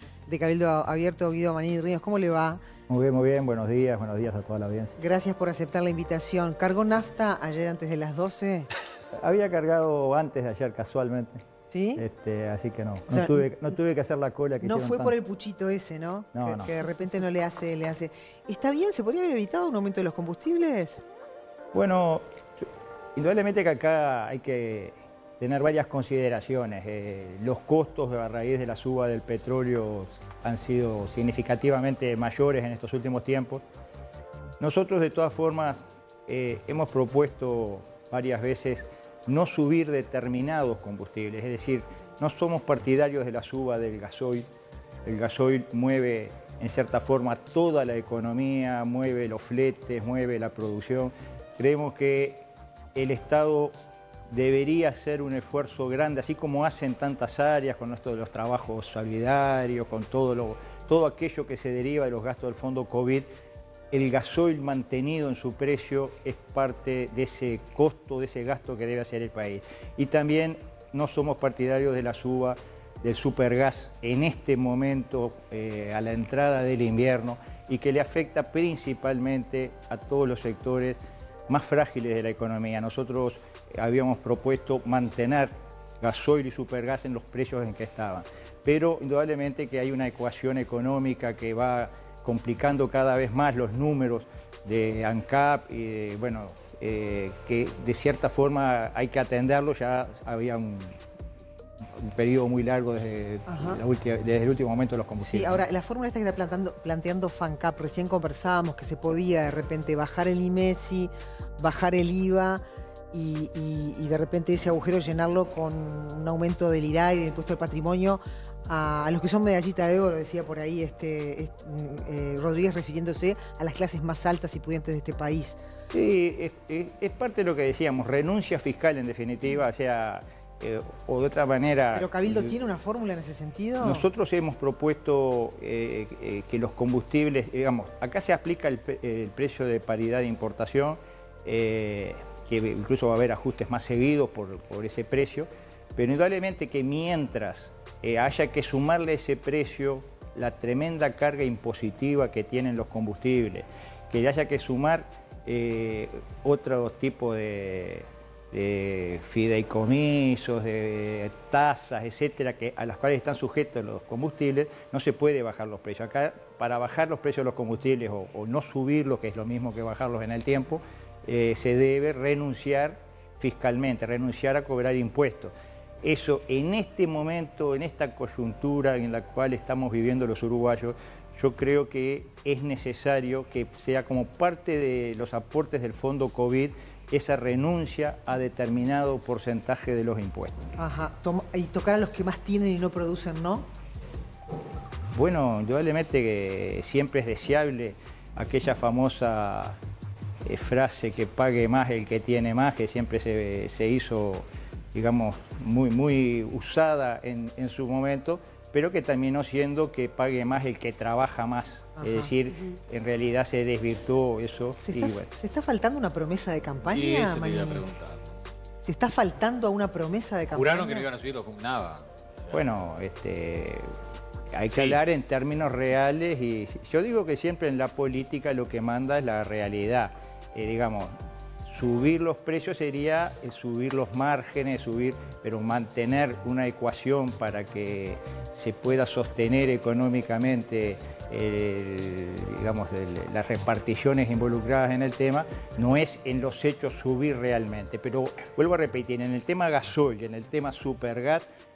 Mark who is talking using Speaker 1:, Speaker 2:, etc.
Speaker 1: de Cabildo Abierto, Guido Maní Ríos. ¿Cómo le va?
Speaker 2: Muy bien, muy bien. Buenos días, buenos días a toda la audiencia.
Speaker 1: Gracias por aceptar la invitación. ¿Cargó nafta ayer antes de las 12?
Speaker 2: Había cargado antes de ayer casualmente.
Speaker 1: ¿Sí?
Speaker 2: Este, así que no, no,
Speaker 1: sea,
Speaker 2: tuve, no tuve que hacer la cola que
Speaker 1: No fue por el puchito ese, ¿no?
Speaker 2: No,
Speaker 1: que,
Speaker 2: no.
Speaker 1: que de repente no le hace, le hace. ¿Está bien? ¿Se podría haber evitado un aumento de los combustibles?
Speaker 2: Bueno, yo- indudablemente que acá hay que tener varias consideraciones. Eh, los costos a raíz de la suba del petróleo han sido significativamente mayores en estos últimos tiempos. Nosotros, de todas formas, eh, hemos propuesto varias veces no subir determinados combustibles, es decir, no somos partidarios de la suba del gasoil. El gasoil mueve, en cierta forma, toda la economía, mueve los fletes, mueve la producción. Creemos que el Estado debería hacer un esfuerzo grande, así como hace en tantas áreas, con esto de los trabajos solidarios, con todo, lo, todo aquello que se deriva de los gastos del fondo COVID, el gasoil mantenido en su precio es parte de ese costo, de ese gasto que debe hacer el país. Y también no somos partidarios de la suba del supergas en este momento eh, a la entrada del invierno y que le afecta principalmente a todos los sectores más frágiles de la economía. Nosotros habíamos propuesto mantener gasoil y supergas en los precios en que estaban, pero indudablemente que hay una ecuación económica que va complicando cada vez más los números de ANCAP y de, bueno, eh, que de cierta forma hay que atenderlo, ya había un, un periodo muy largo desde,
Speaker 1: Ajá.
Speaker 2: la última- desde el último momento de los
Speaker 1: Sí,
Speaker 2: combustibles.
Speaker 1: ahora la fórmula esta que está planteando, planteando FANCAP, recién conversábamos que se podía de repente bajar el IMESI, bajar el IVA y, y- y de repente ese agujero llenarlo con un aumento del IRA y del impuesto al patrimonio a, a los que son medallita de oro, decía por ahí este, este, eh, Rodríguez refiriéndose a las clases más altas y pudientes de este país.
Speaker 2: Sí, es, es- es parte de lo que decíamos, renuncia fiscal en definitiva, o sea, eh, o de otra manera...
Speaker 1: ¿Pero Cabildo
Speaker 2: eh,
Speaker 1: tiene una fórmula en ese sentido?
Speaker 2: Nosotros hemos propuesto eh, eh, que los combustibles, digamos, acá se aplica el, precio de paridad de importación, que incluso va a haber ajustes más seguidos por, ese precio, pero indudablemente que mientras eh, haya que sumarle ese precio la tremenda carga impositiva que tienen los combustibles, que haya que sumar eh, otro tipo de, de fideicomisos, de tasas, etcétera, que, a las cuales están sujetos los combustibles, no se puede bajar los precios. Acá, para bajar los precios de los combustibles o, o no subirlos, que es lo mismo que bajarlos en el tiempo, eh, se debe renunciar fiscalmente, renunciar a cobrar impuestos. Eso en este momento, en esta coyuntura en la cual estamos viviendo los uruguayos, yo creo que es necesario que sea como parte de los aportes del fondo COVID esa renuncia a determinado porcentaje de los impuestos.
Speaker 1: Ajá, y tocar a los que más tienen y no producen, ¿no?
Speaker 2: Bueno, indudablemente que siempre es deseable aquella famosa eh, frase que pague más el que tiene más, que siempre se, se hizo, digamos, muy, muy usada en, en su momento, pero que terminó siendo que pague más el que trabaja más.
Speaker 1: Ajá.
Speaker 2: Es decir, en realidad se desvirtuó eso.
Speaker 1: ¿Se
Speaker 2: y
Speaker 1: está,
Speaker 2: bueno.
Speaker 1: se está faltando una promesa de campaña,
Speaker 3: Y eso te iba a preguntar.
Speaker 1: ¿Se está faltando a una promesa de campaña?
Speaker 3: Juraron que no iban a subir los nada.
Speaker 2: Bueno, este, hay que
Speaker 3: Sí.
Speaker 2: hablar en términos reales y yo digo que siempre en la política lo que manda es la realidad. Eh, digamos, subir los precios sería eh, subir los márgenes, subir, pero mantener una ecuación para que se pueda sostener económicamente digamos, las reparticiones involucradas en el tema, no es en los hechos subir realmente. Pero vuelvo a repetir, en el tema gasoil, en el tema supergas,